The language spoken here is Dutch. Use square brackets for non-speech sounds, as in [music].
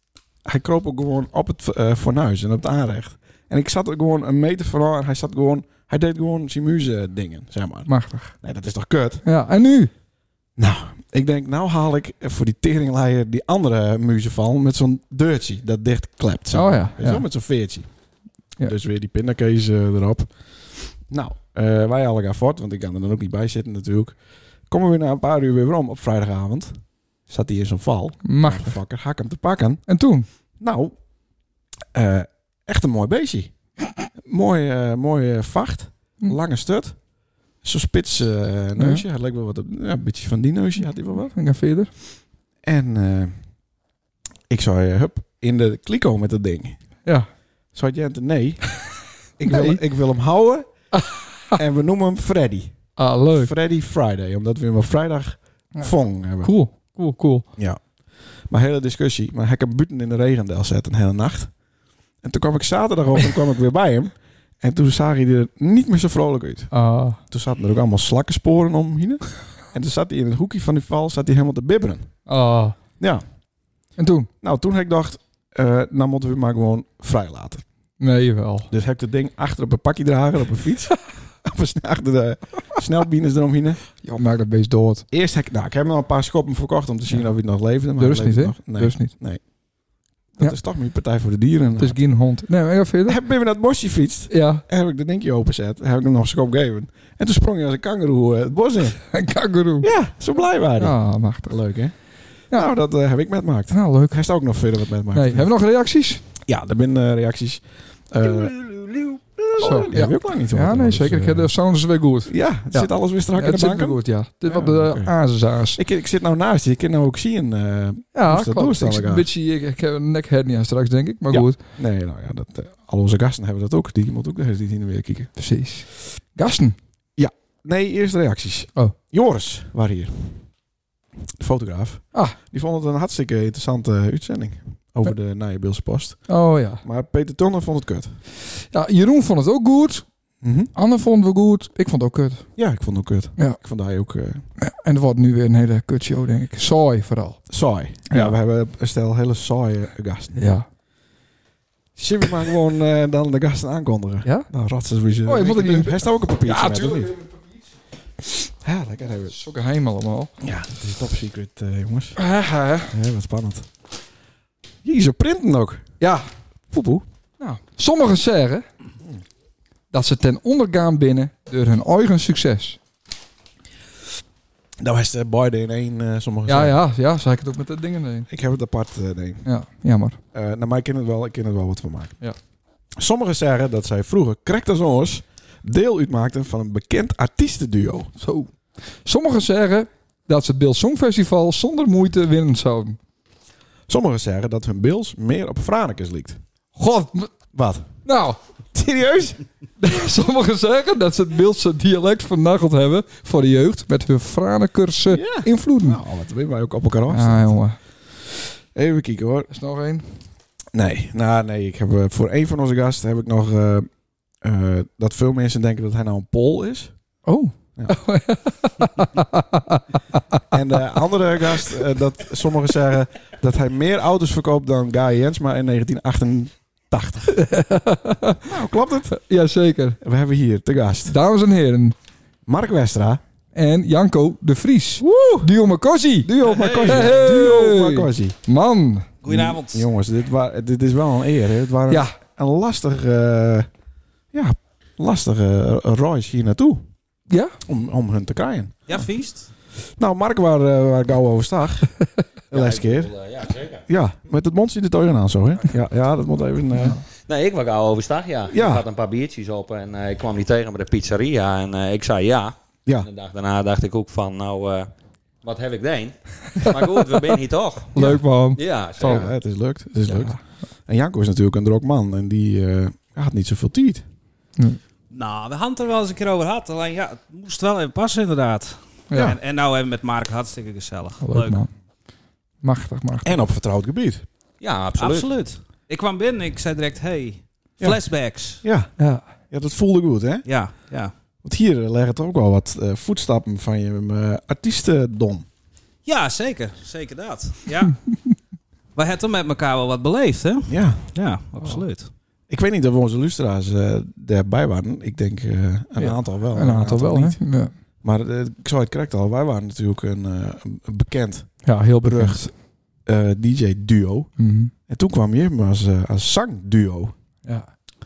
Hij kroop ook gewoon op het eh fornuis en op het aanrecht. En ik zat er gewoon een meter van haar. Hij zat gewoon... Hij deed gewoon zijn muze dingen, zeg maar. Machtig. Nee, dat is toch kut? Ja, en nu? Nou, ik denk, nou haal ik voor die teringleier die andere muzeval met zo'n deurtje dat dicht klept. Oh ja, Zo ja. met zo'n veertje. Ja. Dus weer die pindakaas eh, erop. Nou, eh, wij halen elkaar voort, want ik kan er dan ook niet bij zitten natuurlijk. Komen we na een paar uur weer weer om op vrijdagavond. Zat hij in zo'n val. Mag. Fucker, ga ik hem te pakken. En toen? Nou, eh, echt een mooi beestje. mooi, eh mooi eh, vacht. Hm. Lange stut. Zo'n spits eh, neusje. Hij leek wel wat op, ja, een beetje van die neusje had hij wel wat. Ik ga verder. En eh, ik zei, eh, hup, in de kliko met dat ding. Ja. Zei Jente, nee. ik, wil, Nee. ik wil hem [laughs] houden. en we noemen hem Freddy. Ah, leuk. Freddy Friday, omdat we hem op vrijdag Ja. vong hebben. Cool. Cool, cool. Maar hele discussie. Maar hij kan buiten in de regendel zetten, een hele nacht. En toen kwam ik zaterdag op en kwam ik weer bij hem. En toen zag hij er niet meer zo vrolijk uit. Ah, Toen zaten er ook allemaal slakkensporen om hem heen. En toen zat hij in het hoekje van die val, zat hij helemaal te bibberen. ah. Ja. En toen? Nou, toen heb ik dacht, eh nou moeten we hem maar gewoon vrij laten. Nee, wel. Dus heb ik het ding achter op een pakje dragen op een fiets. [laughs] op een, sne- achter de snelbines eromheen. Ja, maak dat beest dood. Eerst heb ik, nou, ik heb hem al een paar schoppen verkocht om te zien Ja. of hij het nog leefde. Maar Dus hij leefde niet, hè? nog- Nee, Dus niet. dat Ja. is toch mijn partij voor de dieren. Het is geen hond. Nee, maar ik ga verder. heb ik weer naar het bosje gefietst. Ja, Heb ik dat dingje openzet. Heb ik hem nog een schop gegeven. En toen sprong hij als een kangeroe eh, het bos in. een [laughs] kangaroo. Ja, zo blij waren. Ah, machtig. Leuk, hè? Nou, dat eh, heb ik met maakt. Nou, leuk. Hij staat ook nog verder wat met maakt. Nee, hebben we nog reacties? Ja, er zijn eh, reacties. Eh, Zo, die ja. heb ik ook lang niet Ja, gehoord, nee, dus, zeker. Ik eh, heb De sound is weer goed. ja, het Ja. zit alles weer strak Ja, in het de zit weer banken. goed, ja. Dit Ja, wat de oké. azenzaas. Ik, ik zit nou naast je. Ik kan nou ook zien. eh, Ja, Dus dat doen klopt. ze Ik, aan zit een elkaar. beetje, ik, ik heb een nekhernia straks, denk ik. Maar Ja. goed. nee, nou ja, dat, eh, al onze gasten hebben dat ook. Die moet ook de hele tijd weer kijken. Dus, Precies. Gasten. Nee, eerst reacties. Oh. Joris, waar hier? De fotograaf. Ah. Die vond het een hartstikke interessante eh, uitzending. Over de Nijenbeelse post. Oh ja. Maar Peter Tonner vond het kut. ja. Jeroen vond het ook goed. Anne vond het wel goed. Ik vond het ook kut. Ja, ik vond het ook kut. Mhm. Ja. Ik vond hij ook eh, En het wordt nu weer een hele kutshow, denk ik. Saai vooral. saai. Ja. Ja. we hebben een stel hele saaie gasten. Ja. Zullen we maar gewoon eh, dan de gasten aankondigen? Ja? Nou, ratsen we ze. Oh, je moet Ik- het niet- Hij staat ook een papiertje Ja, met, of tuurlijk. niet? Ja, lekker hebben. Sokken heim allemaal. Ja, het is top secret, eh, jongens. Haha. Ja, wat spannend. Jezus, printen ook. Ja. Poepoe. Nou, sommigen zeggen dat ze ten ondergaan binnen door hun eigen succes. Nou is de beide in één, eh sommige Ja, ja, ja. Zei ik het ook met dat dingen heen. Ik heb het apart, eh nee. Ja, jammer. Eh nou, maar ik ken het wel, ik ken het wel wat van maken. Ja. Sommigen zeggen dat zij vroeger, correct als ons, deel uitmaakten van een bekend artiestenduo. Zo. Sommigen zeggen dat ze het Beeld Songfestival zonder moeite winnen zouden. Sommigen zeggen dat hun Bills meer op Franicus lijkt. God, m- Wat? nou, [laughs] Serieus? Sommigen zeggen dat ze het Beeldse dialect vernageld hebben voor de jeugd met hun franekurse [laughs] Ja. invloeden. Nou, wat ben wij ook op elkaar af. ah, jongen. Even kijken hoor. Er is nog één. Nee, nou nee, ik heb eh, voor een van onze gasten heb ik nog eh, eh, dat veel mensen denken dat hij nou een Pool is. Oh. En [laughs] de andere gast, eh, dat sommigen zeggen dat hij meer auto's verkoopt dan Guy Jensma in [laughs] 1988. nou, klopt het? Jazeker. We hebben hier te gast Dames en heren. Mark Westra. En Janko de Vries. Dion Makossi. Duo Marcosi. Hey. Duo Marcosi. Man. Goedenavond. Jongens, dit, wa- dit is wel een eer. Hè? Het waren Ja. een lastig, eh, ja, lastige eh, reis hier naartoe Ja? om, om hun te krijgen. Ja, feest. Nou, Mark, waar, eh, waar ik al over stag, de laatste keer. eh, ja, zeker. Ja, met het mond in de teugen aan zo, hè? Ja, ja dat moet even... eh, Nee, ik was gauw overstag, ja. Ja. Ik had een paar biertjes op en eh, ik kwam die tegen bij de pizzeria en eh, ik zei ja. Ja. En de dag daarna dacht ik ook van, nou, eh, wat heb ik deen? [laughs] maar goed, we zijn hier toch. Leuk man. Ja, Ja, zeker. hè, het is lukt. Het is Ja. lukt. En Janko is natuurlijk een drok man en die eh, had niet zoveel tijd. Nou, we hadden het er wel eens een keer over gehad. Alleen ja, het moest wel even passen inderdaad. Ja. En, en nou hebben we met Mark hartstikke gezellig. Leuk, man. Machtig, machtig. En op vertrouwd gebied. Ja, absoluut. Absoluut. Ik kwam binnen ik zei direct, hey, Ja. flashbacks. Ja, Ja. ja dat voelde goed, hè? Ja, ja. Want hier eh, leggen toch ook wel wat eh, voetstappen van je eh, artiestendom. Ja, zeker. Zeker dat. Ja. Wij hebben met elkaar wel wat beleefd, hè? Ja. Ja, absoluut. Ik weet niet of onze lustra's eh daarbij waren. Ik denk eh, een Ja, aantal wel. eh, Een aantal wel, niet. hè? Ja. Maar eh, ik zou het correct al. Wij waren natuurlijk een, eh, een bekend Ja, heel berucht. berucht eh, DJ-duo. Mhm. En toen kwam je als, eh, als zangduo. Ja.